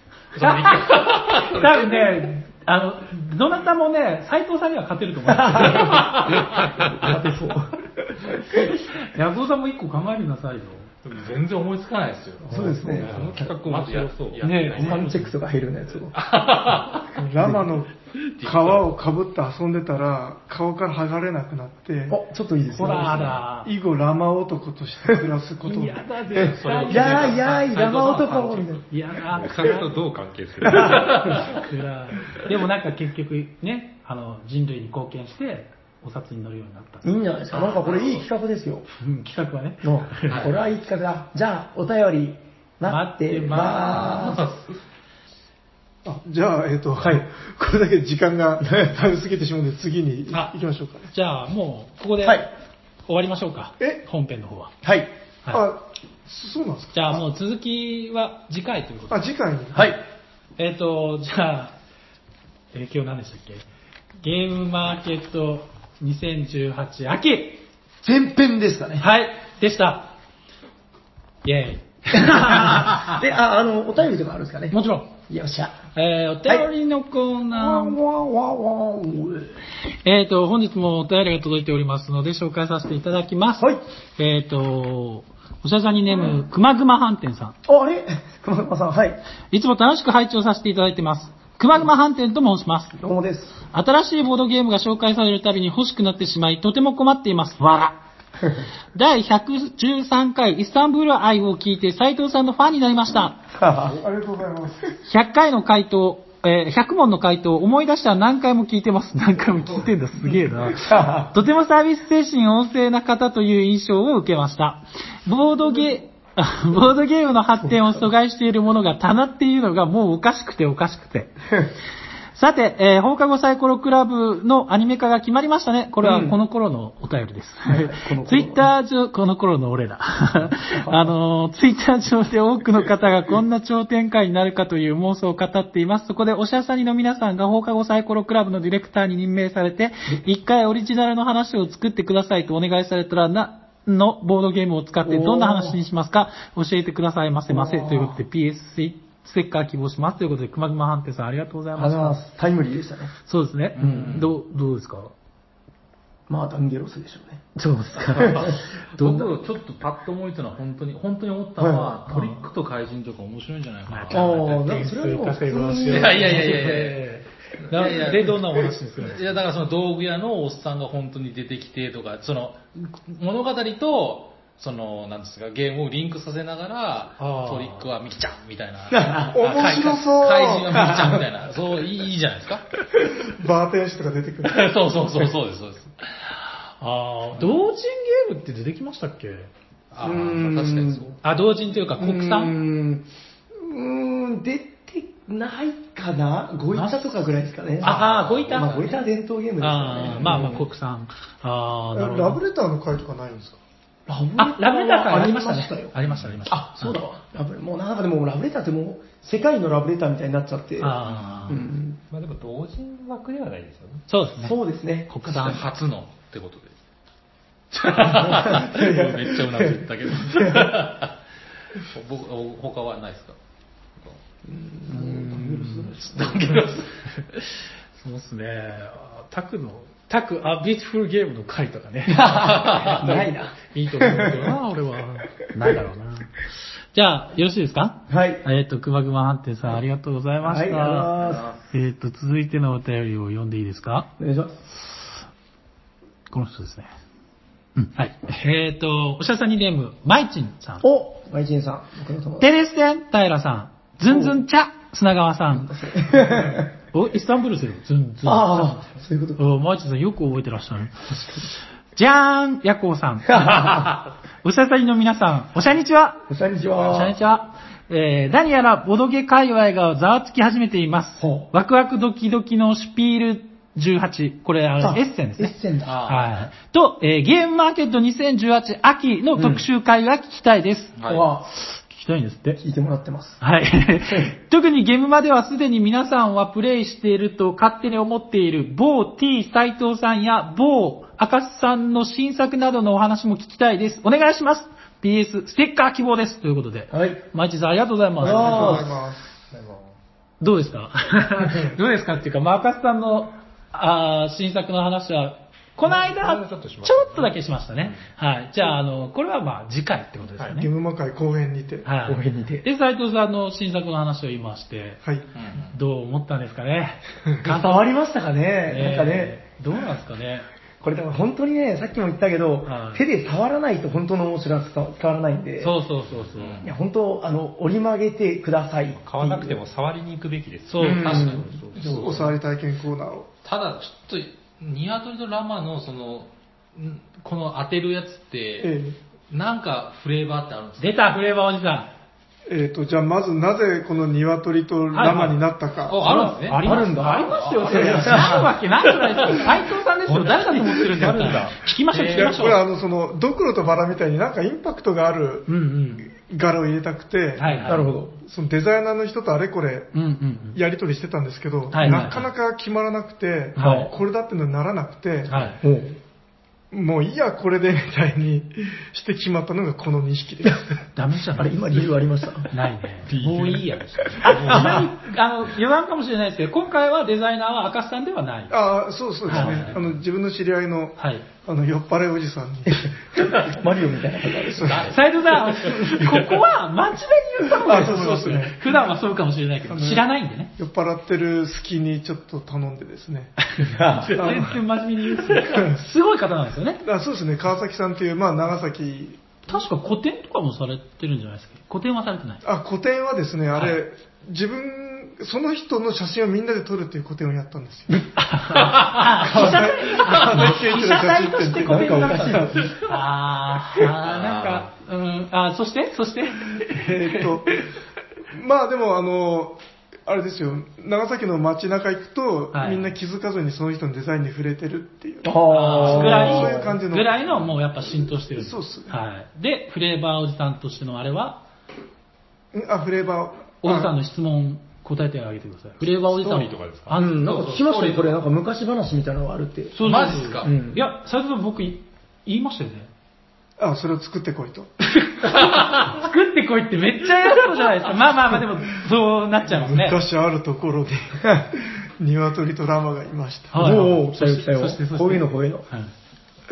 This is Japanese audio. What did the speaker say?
た。その多分ね、あの、どなたもね、斎藤さんには勝てると思います。勝てそう。ヤコウさんも一個考えてなさいよ。全然思いつかないですよ。そうですね。この企画面白そう。ねやってパンチェックとか減るようなやつを。ラマの皮をかぶって遊んでたら、顔から剥がれなくなって、お、ちょっといいですほよ。らだ。以後ラマ男として暮らすことに。嫌だ、絶対。いやーいやーい、山男みたいな。嫌だ。お金とどう関係する暗いでもなんか結局ね、あの人類に貢献して、お札に乗るようになった。いいんじゃないですか。なんかこれいい企画ですよ。うん企画はね。の、これはいい企画だ。じゃあ、お便り、待ってまあじゃあ、えっ、と、はい。 これだけ時間が過ぎてしまうので、次にあ行きましょうか。じゃあもう、ここで、はい終わりましょうか。え本編の方は。す。はい。あ、そうなんですかじゃあもう続きは次回ということあ、次回に。はい。で。えっ、と、じゃあ、えー今日何でしたっけゲームマーケット2018秋前編で したね。はい、でした。イェーで、あ、あの、お便りとかあるんですかね イ。。もちろん、よっしゃ。えーお便りのコーナー、わわわえっ、と、本日もお便りが届いておりますので、紹介させていただきます。はいえっ、と、おしゃさんにネーム、くまぐま飯店さん。あれ 熊熊さん、はい。いつも楽しく拝聴させていただいてます。くまぐま飯店と申します。どうもです。新しいボードゲームが紹介されるたびに欲しくなってしまい、とても困っています。わら。第113回イスタンブール愛を聞いて斉藤さんのファンになりました。 ありがとうございます。 100回の回答、えー100問の回答、思い出したら何回も聞いてます。 何回も聞いてんだ、すげえな。とてもサービス精神旺盛な方という印象を受けました。ボードゲ ー、ボードゲームの発展を阻害しているものが棚っていうのがもうおかしくておかしくて。さて、えー放課後サイコロクラブのアニメ化が決まりましたね。これはこの頃のお便りです。ツイッター上、この頃の俺ら。あのーツイッター上で多くの方がこんな超展開になるかという妄想を語っています。そこでおしゃさにの皆さんが放課後サイコロクラブのディレクターに任命されて、一回オリジナルの話を作ってくださいとお願いされたらな、のボードゲームを使ってどんな話にしますか教えてくださいませませ。ということで PS ステッカー希望します。ということで、くまぐま判定さんありがとうございありまがとうごしざいた。ます。タイムリーでしたね。そうですね。どう、どうですかまあ、ダンゲロスでしょうね。そうですか。どんな僕、ちょっとパッと思いついたのは、本当に、本当に思ったのは、トリックと怪人とか面白いんじゃないかな。ああ、なんかそれはでも普通いに、やいやいやいやいや。ないやいやで、どんなお話ですかいや、だからその道具屋のおっさんが本当に出てきてとか、その、物語と、その、なんですか、ゲームをリンクさせながら、あートリックはミキちゃんみたいな。面白そう怪怪人はミキちゃんみたいな。そう、いいいいじゃないですか。バーテン師とか出 てくる。そうそうそう、そうです、そうです。ああ、同人ゲームって出てきましたっけああ、う確ーんかにそう。あ、同人というか国産うーん、うーん出てないかなゴイタとかぐらいですかね。ああ、ごいた。まあ、ゴイタは伝統ゲームですからねあ。ーまあまあ、国産。ああ、なるほど。ラブレターの回とかないんですかラブレターあ、ラブレターからありましたありましたねよ。ありました、ありました。あ、そうだわ。ラブもうなんかでもラブレターってもう世界のラブレターみたいになっちゃって。あうーん、まあでも同人枠ではないですよね。そうですね。そうですね。国産。初のってことで。めっちゃうなず いたけど。僕、お他はないですかうんダンゲロス そうですね。タクの、タク、あ、ビーチフルゲームの回とか ね。 ないな。いいと思うんだけど な、俺は。ないだろうな。じゃあ、よろしいですかはい。えっ、と、くまぐま判定さん、ありがとうございました。はいありがとうございまえっ、と、続いてのお便りを読んでいいですかお願いします。この人ですね。うん、はい。えっ、と、おしゃさにネーム、まいちんさん。おマイチンさん、僕の友テ達。レステン、平さん。ズンズンチャ、砂川さん。お、イスタンブールですよ。ズンズンチャ。 ああ、そういうことか。おマーチンさんよく覚えてらっしゃる。じゃーん、ヤコウさ ん。おしゃさにの皆さん、おしゃにちは。おしゃにちこは。んにちは。えー、何やらボドゲ界隈がざわつき始めていますほ。ワクワクドキドキのシュピール18。これ、ああのエッセンですね。エッセンだはい。と、えーゲームマーケット2018秋の特集会が聞きたいです。は聞きたいんですって。聞いてもらってます。はい。 特にゲームまではすでに皆さんはプレイしていると勝手に思っている某 T 斎藤さんや某赤須さんの新作などのお話も聞きたいです。お願いします。PS ステッカー希望です。ということで。はい。マイチさんありがとうございあまりがとうございす。どうですか どうですかっていうか、マーカスさんのあー新作の話は、この間、ちょっとだけしましたね。はい。じゃあ、あの、これはまあ次回ってことですよゲね。ーム魔界後編にて。ははい。後編にてで、斎藤さんの新作の話を言いまして、い。どう思ったんですかね。 伝わりましたかねなんかね、えー。どうなんですかね。これでも本当にね、さっきも言ったけどはい、手で触らないと本当の面白さ伝わ伝わらないんで。そうそうそうそう。いや、本当あの、折り曲げてください。買わなくても触りに行くべきです。そう、確かに。お触り体験コーナーを。ただ、ちょっと、ニワトリとラマの、その、んこの当てるやつって、えなんかフレーバーってあるんですか出た、フレーバーおじさええーと、じゃあまずなぜこの鶏とラマになったか。あ、あるんでん。すね。りますんだありましたよ、それ。なるわけないじゃないですか。斎藤さんですよ。誰だと思ってるんですか。聞きましょう、聞いきやましょこれあう。の、その、ドクロとバラみたいになんかインパクトがあるうんうん。柄を入れたくて、はいはい。なるほど。そのデザイナーの人とあれこれうんうんやり取りしてたんですけど、はいはいはいなかなか決まらなくて、はいこれだってのにならなくて、うん。はい。おうもういいや、これでみたいにして決まったのがこの2匹です。 ダメじゃあなれ、い今理由ありましたないね。もういいやでした。あ、ちなみに、あの、余談かもしれないですけど、今回はデザイナーは赤須さんではない。ああ、そうそうですね。はいはいあの、自分の知り合いの、はい。あの、酔っ払いおじさんに。マリオみたいな方です。斉藤さ ん、ここは真面目に言った方がいいと思いまあすそうそうですね 普段はそうかもしれないけど、あの知らないんでね。酔っ払ってる隙にちょっと頼んでですね。全然真面目に言うんですよすごい方なんですよね。あそうですね、川崎さんっていう、まあ、長崎、確か古典とかもされてるんじゃないですか。古典はされてない。あ、個展はですね、あれ、自分、その人の写真をみんなで撮るっていう個展をやったんですよ。あ、被写体として古典だったんなだんかおかしい。あー、あーなんか、うん、あー、そして、そして、えーっと、まあでも、あの、あれですよ、長崎の街中行くと、はいみんな気づかずにその人のデザインに触れてるっていう。あーぐらい、 そういう感じのぐらいのもうやっぱ浸透してる。そうっすねはい。で、フレーバーおじさんとしてのあれは、んあ、フレーバー。おじさんあの質問答えてあげてください。フレーバーおじさん。ストーリーとかですかあうん、なんか聞きましたよ、これ。なんか昔話みたいなのがあるって。そうそうそうマジっすかうんいや、最初僕い言いましたよね。あ、それを作ってこいと。作ってこいってめっちゃ嫌そうじゃないです か。まあまあまあ、でも、そうなっちゃいますね。昔あると ころで、鶏とラマがいました。はいはいおうおう来たよ来たよそしてそしてこういうのこういうのはい